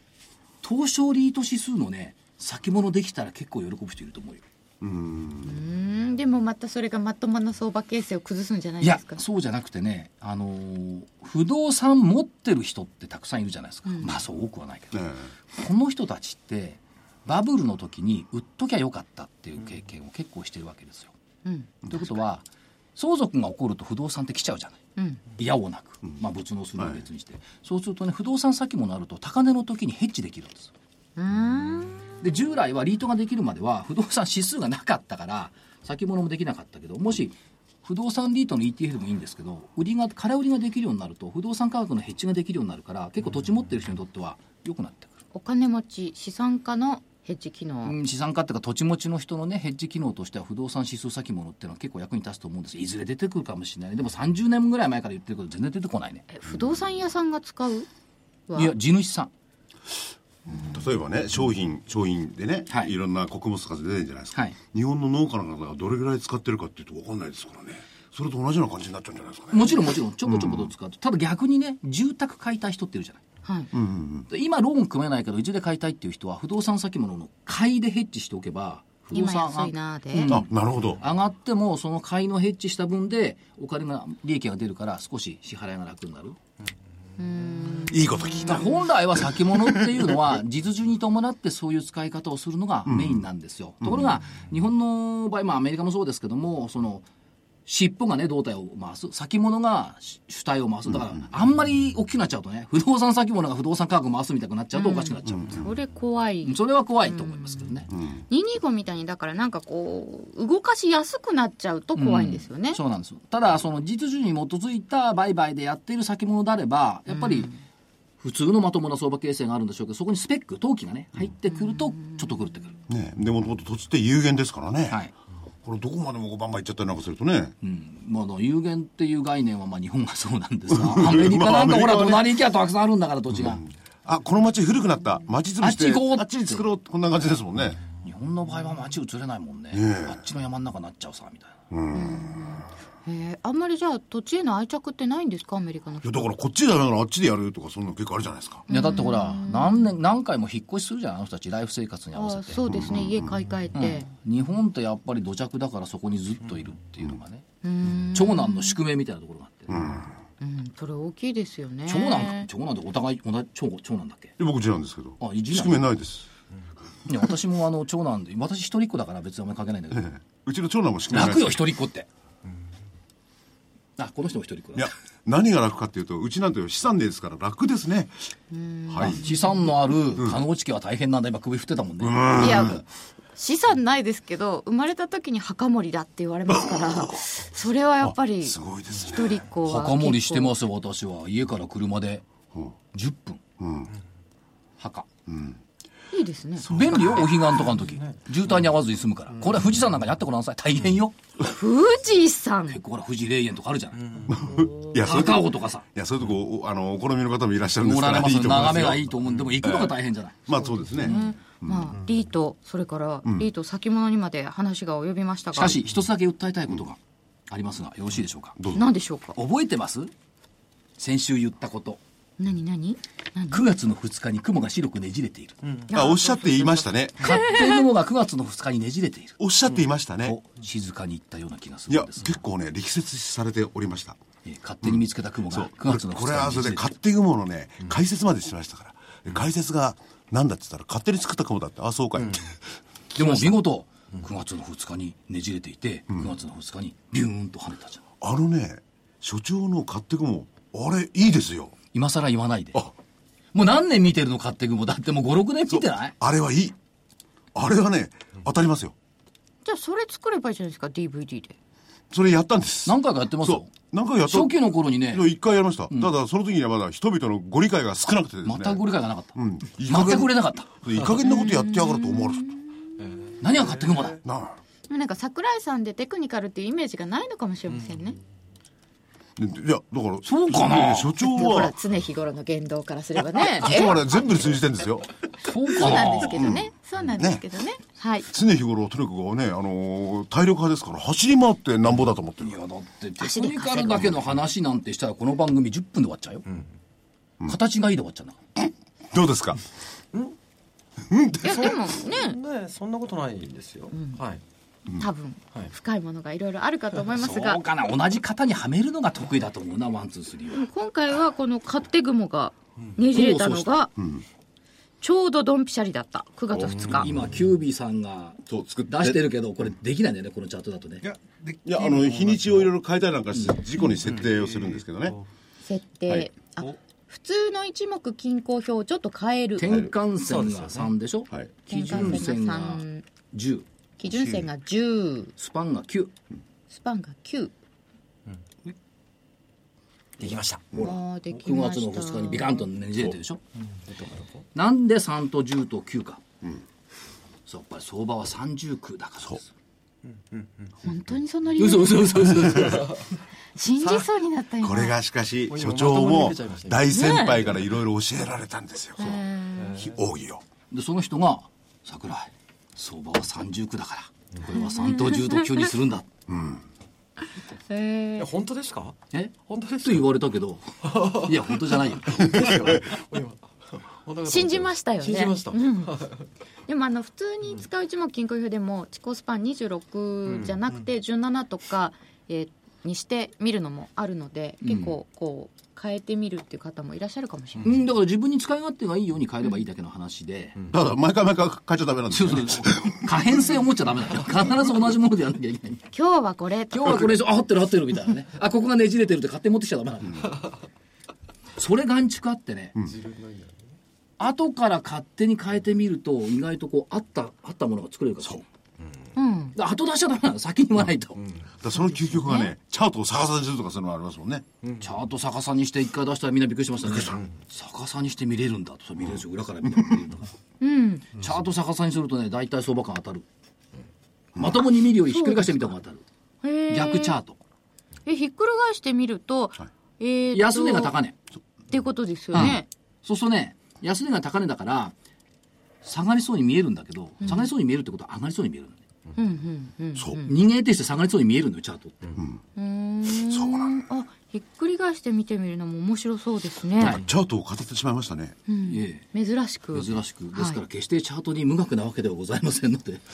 東証リート指数のね、先物できたら結構喜ぶ人いると思うよ。い。うん、でもまたそれがまともな相場形成を崩すんじゃないいでやすか、。そうじゃなくてね、あのー不動産持ってる人ってたくさんいるじゃないですか。まあそう多くはないけう。ど、ねこの人たちって、バブルの時に売っときゃよかったっていう経験を結構してるわけですよ。うん、ということは、相続が起こると不動産って来ちゃうじゃない。うん、いやおうなく、まあ、物納するのは別にして、そうするとね不動産先もなると高値の時にヘッジできるんですうん、で従来はリートができるまでは不動産指数がなかったから先物もできなかったけどもし不動産リートの ETF でもいいんですけど売りが空売りができるようになると不動産価格のヘッジができるようになるから結構土地持ってる人にとっては良くなってくる、お金持ち資産家のヘッジ機能。うん資産家っていうか土地持ちの人のねヘッジ機能としては不動産指数先物っていうのは結構役に立つと思うんですいずれ出てくるかもしれないねでも30年ぐらい前から言ってるけど全然出てこないねえ不動産屋さんが使う。はいや地主さん例えばね商品商品でね、はいい、ろんな穀物とか出てるじゃないですか、はい日本の農家の方がどれぐらい使ってるかっていうと分かんないですからねそれと同じような感じになっちゃうんじゃないですかねもちろんもちろんちょこちょこと使うと、ただ逆にね住宅買いたい人っているじゃないはい。で今ローン組めないけどいずれ買いたいっていう人は不動産先物の買いでヘッジしておけば不動今産安上いなーで。あなるほどがってもその買いのヘッジした分でお金が利益が出るから少し支払いが楽になるいいこと聞いだたから本来は先物っていうの は実需に伴ってそういう使い方をするのがメインなんですよ、ところが日本の場合、まあ、アメリカもそうですけどもその尻尾がね胴体を回す先物が主主体を回すだからあんまり大きくなっちゃうとね不動産先物が不動産価格回すみたいになっちゃうとおかしくなっちゃう、それ怖い。それは怖いと思いますけどね、 225みたいにだからなんかこう動かしやすくなっちゃうと怖いんですよね、そうなんですよただその実需に基づいた売買でやっている先物であればやっぱり普通のまともな相場形成があるんでしょうけどそこにスペック投機がね入ってくるとちょっと狂ってくる、ねでもともと土地って有限ですからね、はいこれどこまでもバンバンいっちゃったりなんかするとね、まあ、だから有限っていう概念はまあ日本がそうなんですがアメリカなんかほまあアメリカらはね隣行きゃたくさんあるんだから土地が、あこの町古くなった町潰してあっち行こうあっちに作ろうってこんな感じですもんね日本の場合は街移れないもんね、あっちの山の中になっちゃうさみたいなへえあんまりじゃあ土地への愛着ってないんですかアメリカのいや人だからこっちじゃないからあっちでやるとかそんなの結構あるじゃないですかいやだってほら何年何回も引っ越しするじゃんあの人たちライフ生活に合あわあせてそうですね、家買い替えて、日本ってやっぱり土着だからそこにずっといるっていうのがね、長男の宿命みたいなところがあって、うんそれ大きいですよね長男長男ってお互い同じ長長男だっけで僕次男ですけどあ次男宿命ないですいや私もあの長男で私一人っ子だから別にあんまり関係ないんだけど、ええうちの長男も宿命ないです楽よ一人っ子って、あこの人も一人っ子だいや何が楽かっていうとうちなんて資産ですから楽ですねはい資産のある加納地家は大変なんだ今首振ってたもんね、いや資産ないですけど生まれた時に墓守だって言われますから それはやっぱりすごいですね一人っ子は墓守りしてもます私は家から車で10分、墓いいですね便利よお彼岸とかの時渋滞に合わずに済むから、これは富士山なんかにあってごらんなさい大変よ、富士山結構ほら富士霊園とかあるじゃない、いやそういうと高尾ことかさいやそういうとこおあのお好みの方もいらっしゃるんでおすからられますと思いま眺すよめがいいと思うんでも行くのが大変じゃない、まあそうですねまあ、リートそれからリート先物にまで話が及びましたが、しかし一つだけ訴えたいことがありますがよろしいでしょうかどうぞ何でしょうか覚えてます先週言ったこと何何何9月の2日に雲が白くねじれている、あおっしゃっていましたね勝手に雲が9月の2日にねじれているおっしゃっていましたねと静かに言ったような気がすいるやんですが結構ね力説されておりましたえー勝手に見つけた雲そがう9月の2日にねじれているこれはそれで勝手雲のね解説までしましたからで解説がなんだって言ったら勝手に作った雲だってあそうかいってでも見事9月の2日にねじれていて9月の2日にビューンと跳ねたじゃんあのね所長の勝手雲あれいいですよ今更言わないであもう何年見てるの勝手雲だってもう56年見てないあれはいいあれはね当たりますよじゃあそれ作ればいいじゃないですか DVD でそれやったんです何回かやってますよそう何回やった初期の頃にねいや一回やりました、ただその時にはまだ人々のご理解が少なくてですね全く理解がなかった、うんいい加減全く売れなかったいい加減なことやってやがると思われる何が勝手雲だなあでもなんか桜井さんでテクニカルっていうイメージがないのかもしれませんね、でいやだからそうかなで所長ほらは常日頃の言動からすればね 所長はね全部に通じてんですよそうかそうななんですけどね、そうなんですけどねはい常日頃とにかくね、あのー体力派ですから走り回ってなんぼだと思ってるいやだってテクニカルだけの話なんてしたらこの番組10分で終わっちゃうよ、形がいいで終わっちゃうんだからどうですかいやでもねねそんなことないんですよ、はい多分はい深いものがいろいろあるかと思いますがそうかな同じ型にはめるのが得意だと思うなワンツースリーは今回はこの勝手雲がねじれたのがちょうどドンピシャリだった9月2日今キュービーさんが出そう作ってしてるけどこれできないんだよねこのチャートだとねいや、でいやあの日にちをいろいろ変えたりなんかして事故に設定をするんですけどね、設定、はいあ普通の一目均衡表をちょっと変える転換線が3でしょ、はい基準線が転10基準線が10スパンが9スパンが9できましたあーでき9ま月しのた2日にビカンとねじれてるでしょ、なんで3と10と9か、そうやっぱり相場は39だからです本当にその理嘘由嘘嘘嘘嘘信じそうになった今これがしかしもう今所長まともにも出ちゃいましたね大先輩からいろいろ教えられたんですよ、えー奥義を。でその人が「桜井相場は三重区だからこれは三等重等級にするんだ」いや本当ですかえ本当っでてすか言われたけどいや本当じゃ ないよ信じましたよね信じました。うんでもあの普通に使う一目金庫表でも地高スパン26じゃなくて17とか、えーにして見るのもあるので結構こう変えてみるっていう方もいらっしゃるかもしれなうい、んだから自分に使い勝手がいいように変えればいいだけの話で、ただ、毎回毎回変えちゃダメなんですそうよそねう。可変性を持っちゃダメなんだよ必ず同じものでやんなきゃいけない今日はこれと今日はこれあ合ってる合ってるみたいなねあここがねじれてるって勝手に持ってきちゃダメなんだよそれがんちくあってね、後から勝手に変えてみると意外とこうあったあったものが作れるからそううん後出しちゃダメなの先に言わないと、だからその究極がね、チャートを逆さにするとかそういうのがありますもんね。チャート逆さにして一回出したらみんなびっくりしましたね逆さにして見れるんだとそう見れるんですよ裏から見たら見れるんだからうんチャート逆さにするとね大体相場感当たるまともに見るよりひっくり返してみた方が当たるへー逆チャートえひっくり返してみると、えーと安値が高値ってことですよね、そうするとね安値が高値だから下がりそうに見えるんだけど下がりそうに見えるってことは上がりそうに見えるのねうん、うんうんそう。人間定して下がりそうに見えるのよチャートってうんそうなんあひっくり返して見てみるのも面白そうですね、はいチャートを語ってしまいましたね。え珍しえく珍しくですかはらい決してチャートに無学なわけではございませんので